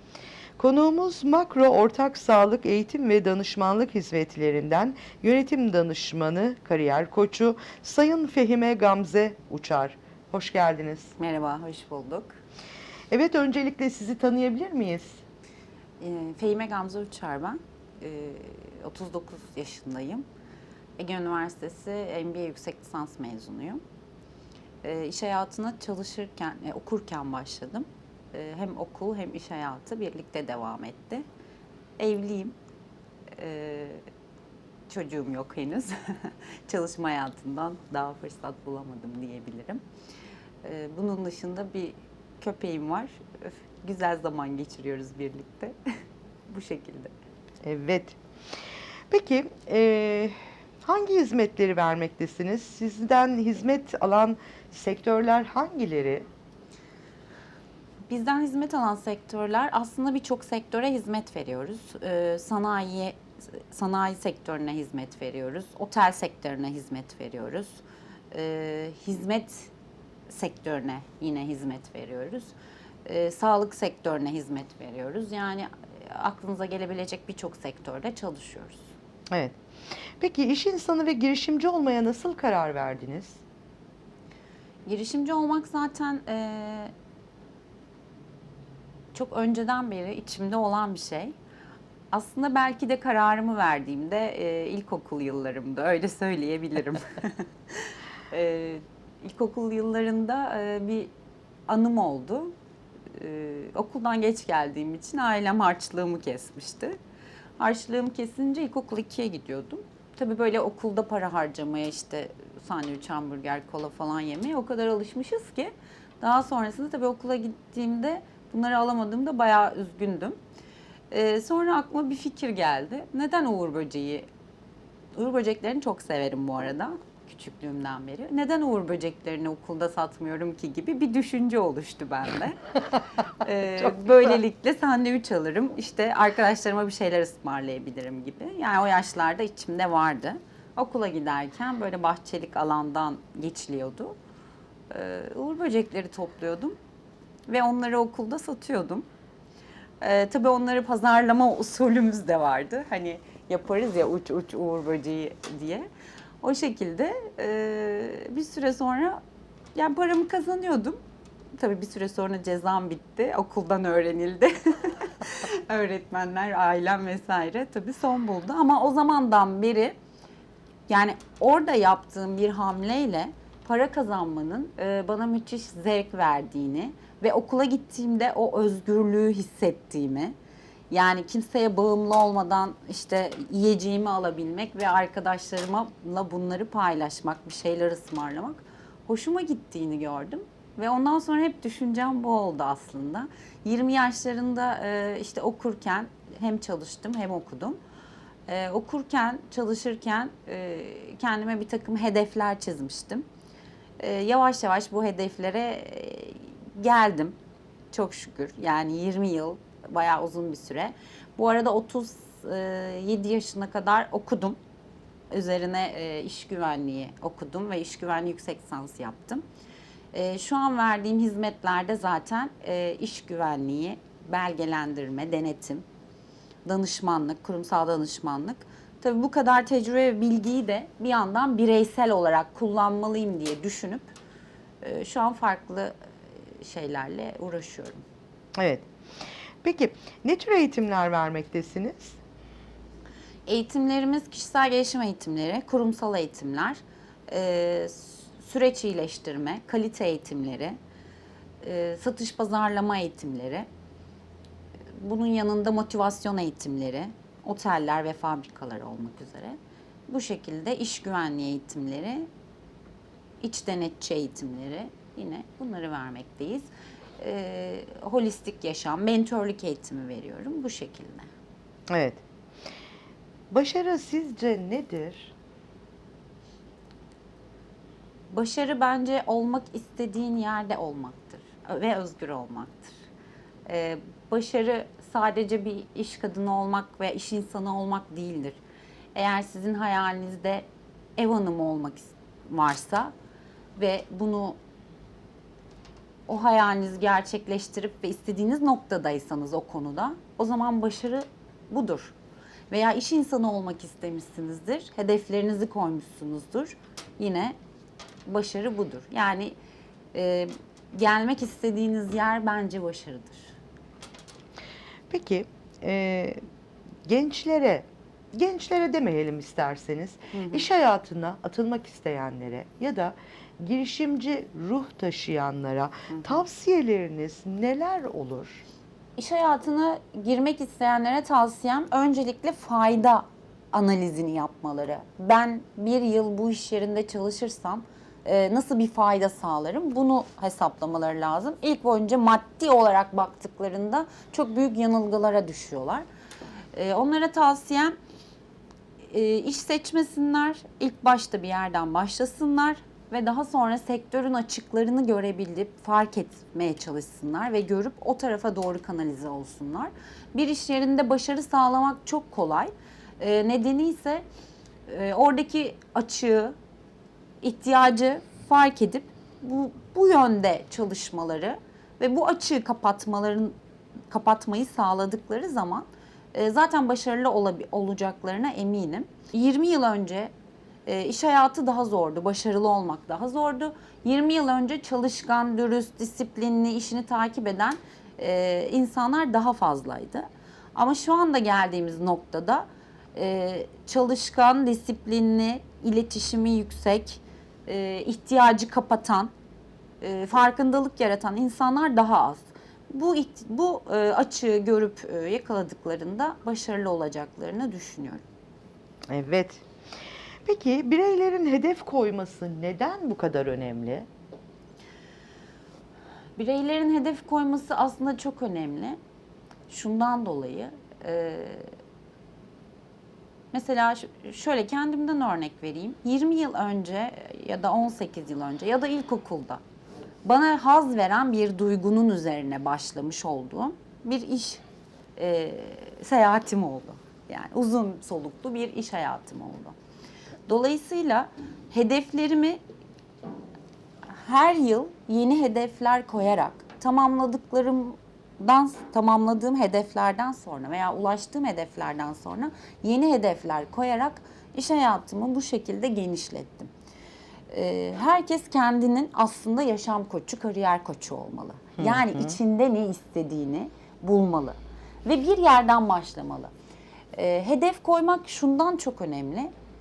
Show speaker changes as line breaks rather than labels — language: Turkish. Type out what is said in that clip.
Konuğumuz Makro Ortak Sağlık Eğitim ve Danışmanlık Hizmetlerinden yönetim danışmanı, kariyer koçu Sayın Fehime Gamze Uçar. Hoş geldiniz.
Merhaba, hoş bulduk.
Evet öncelikle sizi tanıyabilir miyiz?
Ee, Fehime Gamze Uçar ben. Ee, 39 yaşındayım. Ege Üniversitesi MBA yüksek lisans mezunuyum. Ee, iş hayatına çalışırken, e, okurken başladım. Ee, hem okul hem iş hayatı birlikte devam etti. Evliyim. Ee, çocuğum yok henüz. Çalışma hayatından daha fırsat bulamadım diyebilirim. Ee, bunun dışında bir köpeğim var. Öf, güzel zaman geçiriyoruz birlikte. Bu şekilde.
Evet. Peki eee, hangi hizmetleri vermektesiniz? Sizden hizmet alan sektörler hangileri?
Bizden hizmet alan sektörler aslında birçok sektöre hizmet veriyoruz. Ee, sanayi sanayi sektörüne hizmet veriyoruz. Otel sektörüne hizmet veriyoruz. Ee, hizmet sektörüne yine hizmet veriyoruz. Ee, sağlık sektörüne hizmet veriyoruz. Yani aklınıza gelebilecek birçok sektörde çalışıyoruz.
Evet. Peki iş insanı ve girişimci olmaya nasıl karar verdiniz?
Girişimci olmak zaten eee, çok önceden beri içimde olan bir şey. Aslında belki de kararımı verdiğimde eee, ilkokul yıllarımda öyle söyleyebilirim. Eee ilkokul yıllarında eee, bir anım oldu. Eee, okuldan geç geldiğim için ailem harçlığımı kesmişti. Harçlığımı kesince ilkokul 2'ye gidiyordum. Tabii böyle okulda para harcamaya işte sandviç, hamburger, kola falan yemeye o kadar alışmışız ki daha sonrasında tabii okula gittiğimde bunları alamadığımda bayağı üzgündüm. Ee, sonra aklıma bir fikir geldi. Neden Uğur Böceği? Uğur böceklerini çok severim bu arada küçüklüğümden beri. Neden Uğur böceklerini okulda satmıyorum ki gibi bir düşünce oluştu bende. Ee, böylelikle sandviç alırım. İşte arkadaşlarıma bir şeyler ısmarlayabilirim gibi. Yani o yaşlarda içimde vardı. Okula giderken böyle bahçelik alandan geçiliyordu. Ee, Uğur böcekleri topluyordum ve onları okulda satıyordum. Ee, tabii onları pazarlama usulümüz de vardı. Hani yaparız ya uç uç uğur böceği diye. O şekilde bir süre sonra yani paramı kazanıyordum. Tabii bir süre sonra cezam bitti. Okuldan öğrenildi. Öğretmenler, ailem vesaire tabii son buldu. Ama o zamandan beri yani orada yaptığım bir hamleyle para kazanmanın bana müthiş zevk verdiğini ve okula gittiğimde o özgürlüğü hissettiğimi yani kimseye bağımlı olmadan işte yiyeceğimi alabilmek ve arkadaşlarımla bunları paylaşmak, bir şeyler ısmarlamak hoşuma gittiğini gördüm. Ve ondan sonra hep düşüncem bu oldu aslında. 20 yaşlarında e, işte okurken hem çalıştım hem okudum. Ee, okurken, çalışırken e, kendime bir takım hedefler çizmiştim. Yavaş yavaş bu hedeflere e, geldim. Çok şükür. Yani 20 yıl bayağı uzun bir süre. Bu arada 37 yaşına kadar okudum. Üzerine e, iş güvenliği okudum ve iş güvenliği yüksek lisans yaptım. E, şu an verdiğim hizmetlerde zaten e, iş güvenliği, belgelendirme, denetim, danışmanlık, kurumsal danışmanlık. Tabii bu kadar tecrübe ve bilgiyi de bir yandan bireysel olarak kullanmalıyım diye düşünüp şu an farklı şeylerle uğraşıyorum.
Evet. Peki ne tür eğitimler vermektesiniz?
Eğitimlerimiz kişisel gelişim eğitimleri, kurumsal eğitimler, süreç iyileştirme, kalite eğitimleri, satış pazarlama eğitimleri, bunun yanında motivasyon eğitimleri, oteller ve fabrikalar olmak üzere. Bu şekilde iş güvenliği eğitimleri, iç denetçi eğitimleri yine bunları vermekteyiz. E, holistik yaşam, mentörlük eğitimi veriyorum bu şekilde.
Evet. Başarı sizce nedir?
Başarı bence olmak istediğin yerde olmaktır ve özgür olmaktır. Ee, başarı sadece bir iş kadını olmak veya iş insanı olmak değildir. Eğer sizin hayalinizde ev hanımı olmak varsa ve bunu o hayalinizi gerçekleştirip ve istediğiniz noktadaysanız o konuda o zaman başarı budur. Veya iş insanı olmak istemişsinizdir, hedeflerinizi koymuşsunuzdur. Yine başarı budur. Yani e, gelmek istediğiniz yer bence başarıdır.
Peki e, gençlere, gençlere demeyelim isterseniz, iş hayatına atılmak isteyenlere ya da girişimci ruh taşıyanlara tavsiyeleriniz neler olur?
İş hayatına girmek isteyenlere tavsiyem öncelikle fayda analizini yapmaları. Ben bir yıl bu iş yerinde çalışırsam e, nasıl bir fayda sağlarım bunu hesaplamaları lazım. İlk önce maddi olarak baktıklarında çok büyük yanılgılara düşüyorlar. E, Onlara tavsiyem e, iş seçmesinler, ilk başta bir yerden başlasınlar ve daha sonra sektörün açıklarını görebilip fark etmeye çalışsınlar ve görüp o tarafa doğru kanalize olsunlar. Bir iş yerinde başarı sağlamak çok kolay. E, nedeni ise e, oradaki açığı, ihtiyacı fark edip bu, bu yönde çalışmaları ve bu açığı kapatmaların kapatmayı sağladıkları zaman e, zaten başarılı olabi- olacaklarına eminim. 20 yıl önce e, iş hayatı daha zordu, başarılı olmak daha zordu. 20 yıl önce çalışkan, dürüst, disiplinli, işini takip eden e, insanlar daha fazlaydı. Ama şu anda geldiğimiz noktada e, çalışkan, disiplinli, iletişimi yüksek, e, ihtiyacı kapatan, e, farkındalık yaratan insanlar daha az. Bu bu açığı görüp yakaladıklarında başarılı olacaklarını düşünüyorum.
Evet. Peki bireylerin hedef koyması neden bu kadar önemli?
Bireylerin hedef koyması aslında çok önemli. Şundan dolayı e, mesela şöyle kendimden örnek vereyim. 20 yıl önce ya da 18 yıl önce ya da ilkokulda bana haz veren bir duygunun üzerine başlamış olduğum bir iş e, seyahatim oldu. Yani uzun soluklu bir iş hayatım oldu. Dolayısıyla hedeflerimi her yıl yeni hedefler koyarak tamamladıklarımdan tamamladığım hedeflerden sonra veya ulaştığım hedeflerden sonra yeni hedefler koyarak iş hayatımı bu şekilde genişlettim. Ee, herkes kendinin aslında yaşam koçu, kariyer koçu olmalı. Yani içinde ne istediğini bulmalı ve bir yerden başlamalı. Ee, hedef koymak şundan çok önemli.